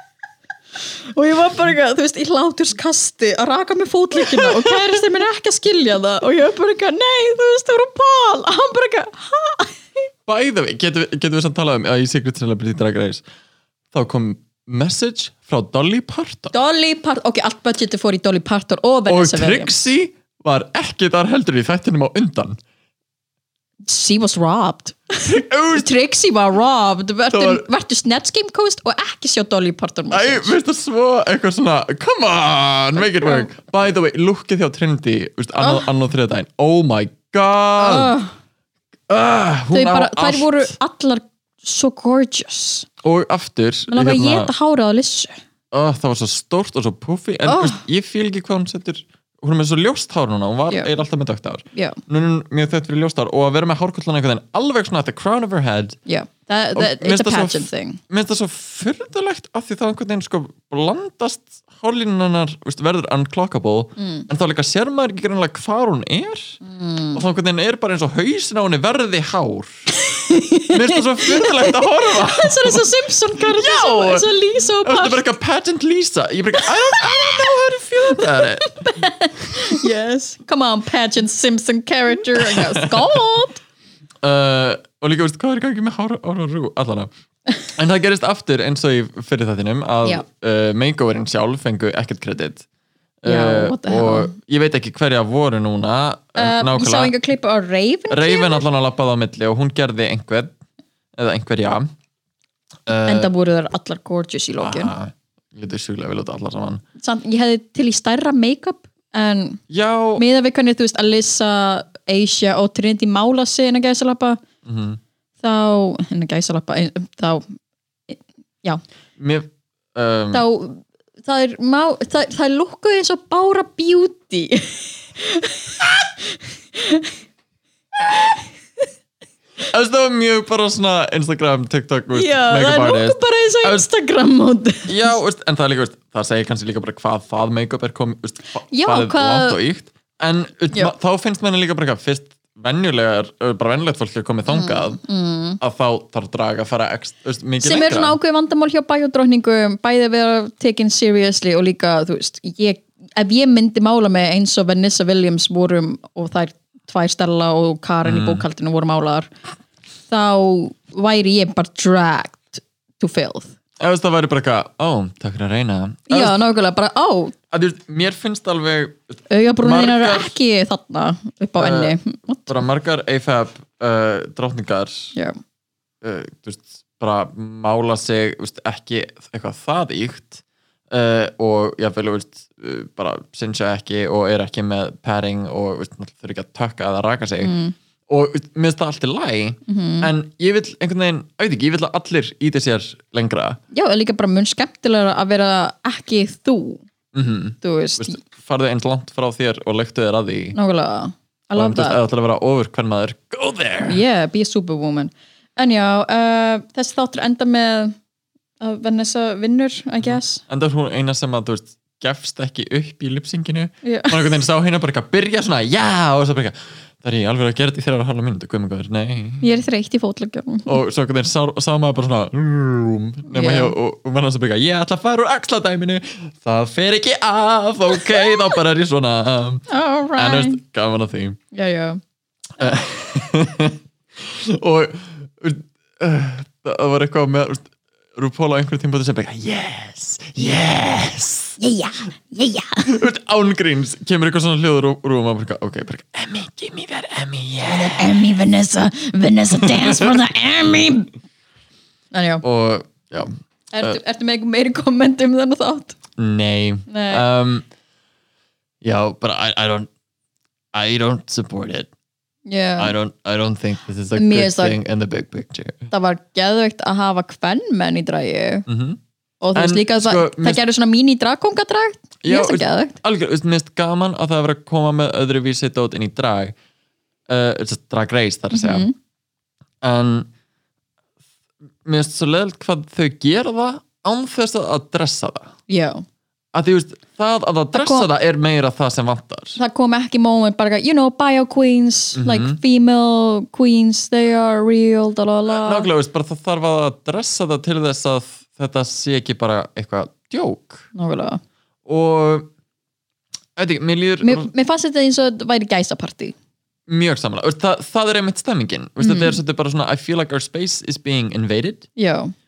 og ég var bara eitthvað, þú veist, í hláturskasti að raka með fótleikina og kæristir minn er ekki að skilja það og ég var bara eitthvað, nei, þú veist, þú eru pál og hann bara eitthvað, hæ? By the way, getum við- getum við samt talað um að í Secret Celebrity Drag Race þá kom message frá Dolly Parton Dolly Parton, ok, allt budgeti fór í Dolly Parton og og Vanessa Williams Trixie var ekki þar heldur í þættinum á undan She was robbed Úst, Trixie var robbed vertu, Það var... var- um- vertu Snatch Game Coast og ekki sjá Dolly Parton Æ, message. veist það svo eitthvað svona Come on, make it work By the way, lukkið hjá Trinity veist, annað, annað þriða daginn Oh my Ah, god uh, Þau Hún á bara, þær allt voru allar so gorgeous Og aftur Mér langar að hérna, geta hárað á lissu ah, Það var svo stórt og svo puffy En Ah. veist, ég fíl ekki hvað hún setur Hún er með svo ljóst hár núna Hún var Já. yeah. alltaf með dögt hár Já, Nú er hún mjög þett fyrir ljóst hár Og að vera með hárkullan einhvern veginn Alveg svona at the crown of her head já That- that- mér It's a finnst það svo- pageant thing Mér finnst það svo fyrðulegt af því þá einhvern veginn sko blandast hálínunar verður unclockable Mm. en þá líka sér maður ekki greinlega hvar hún er og þá einhvern veginn er bara eins og hausin á henni verði hár Mér finnst það svo fyrðulegt að horfa Svo er þess að Simpson karði Já. þess að Lisa og Það er bara Parton eitthvað pageant Lisa Ég bara, I don't, I don't know how to feel about it Yes, come on pageant Simpson character Skóld uh, og líka, veist, hvað er í gangi með hár, hár og rú allana en það gerist aftur eins og í fyrir þættinum að Já. uh, makeoverin sjálf fengu ekkert kredit Uh, Já, what the hell. og ég veit ekki hverja voru núna uh, Um, Ég sá nákvæmlega, enga klippa á Raven Reifin allan að lappa á milli og hún gerði einhver eða einhverja Enda voru þær allar gorgeous í lókin Ah, lítið sjúlega vel út allar saman samt, ég hefði til í stærra make-up en já, miða við hvernig þú veist Alyssa, Asia og Trinity mála sig inn að gæsalappa þá, inn að gæsalappa inn- þá, já mér um, þá, það er má, það, það er lukkuð eins og Bára Beauty það var mjög bara svona Instagram, TikTok, veist, já, það makeup er artist lukkuð bara eins og Öst- Instagram móti Já, veist, en það er líka, veist, það segir kannski líka bara hvað það make-up er komið, veist, hva, Já, hvað er hvað- langt og ykt en veist, Já. ma- þá finnst manni líka bara eitthvað fyrst venjulegar, ö, bara venjulegt fólk er komið þangað, að þá þarf draga að fara ekst, veist, mikið Mm, sem er lengra svona ákveð vandamál hjá bæjadrótningum bæði að vera taken seriously og líka þú veist, ég, ef ég myndi mála mig eins og Vanessa Williams vorum og þær tvær Stella og Karen í Mm. bókaldinu voru málaðar þá væri ég bara dragged to filth Eða, veist, það væri bara eitthvað, ó, takk fyrir að reyna Eða, já, nákvæmlega, bara á, að, veist, mér finnst alveg veist, augabrúnin er Margar- Eh. ekki þarna upp á enni What? bara margar AFAB uh, drottningar já, uh, þú veist, bara mála sig þú veist, ekki eitthvað það ykt uh, og jáfnvel þú veist, uh, bara sinnsja ekki og er ekki með pairing og þú veist, náttúrulega þurfi ekki að tökka eða raka sig mm. og þú veist, mér finnst það allt í læ Mhm. en ég vil einhvern veginn, ég veit ekki, ég vil að allir íti sér lengra já, er líka bara mun skemmtilega að vera ekki þú Mhm. þú veist, Vist, farðu eins langt frá þér og leiktu þér að því nákvæmlega I og love þú veist, that eða ætlar að vera ofur hvern maður go there yeah, be a superwoman en já, uh, þessi þáttur enda með að Vanessa vinnur Mhm. I guess en það er hún eina sem að þú veist, gefst ekki upp í lipsinginu Já. og einhvern veginn sá hérna bara eitthvað að byrja svona já og svo bara eitthvað það er ég alveg að gera þetta í þeirra halva mínútu guð minn góður, nei ég er þreytt í fótleggjum og svo einhvern veginn sá, sá maður bara svona rúm, Já. nema hjá og, og mann hans að byrja ég ætla að fara úr axladæminu það fer ekki af, ok þá bara er ég svona um, en þú alright veist, gaman að því já, já. og uh, það var eitthvað með uh, RuPaul á einhverjum tímpóti sem bara yes, yes Yeah, yeah. Þú veist, ángríns kemur eitthvað svona hljóður og rúma bara, eitthvað, ok, bara, eitthvað, Emmy, give me that Emmy, yeah Emmy Vanessa Vanessa dance for the Emmy en já, og, uh, já, ertu, ertu með einhver meiri komment um þennan þátt nei, Nei. Um, já, bara, I, I don't I don't support it I yeah. don't, I don't think this is a Mér good er það- thing in the big picture það var geðveikt að hafa hvern menn í dræju Mhm. og þú En, veist líka að sko, það, mér- það gerir svona mini dragkongadragt ég veist ekki að Algjör, veist, mér finnst gaman að það er að vera að koma með öðru vísi dót inn í drag uh, sem sagt, drag race þar að segja Mhm. en mér finnst svo leðilt hvað þau gera það án þess að- að dressa það já, að því, veist, það að að dressa kom- það er meira það sem vantar það kom ekki moment bara, eitthvað, you know, bio queens like female queens they are real, da la la nákvæmlega, veist, bara það þarf að dressa það til þess að þetta sé ekki bara eitthvað djók nákvæmlega og ég veit ekki, mér líður mér, mér fannst þetta eins og þetta væri gæsapartí mjög sammála Veist, það, það er einmitt stemmingin mm. þetta er svolítið bara svona I feel like our space is being invaded já,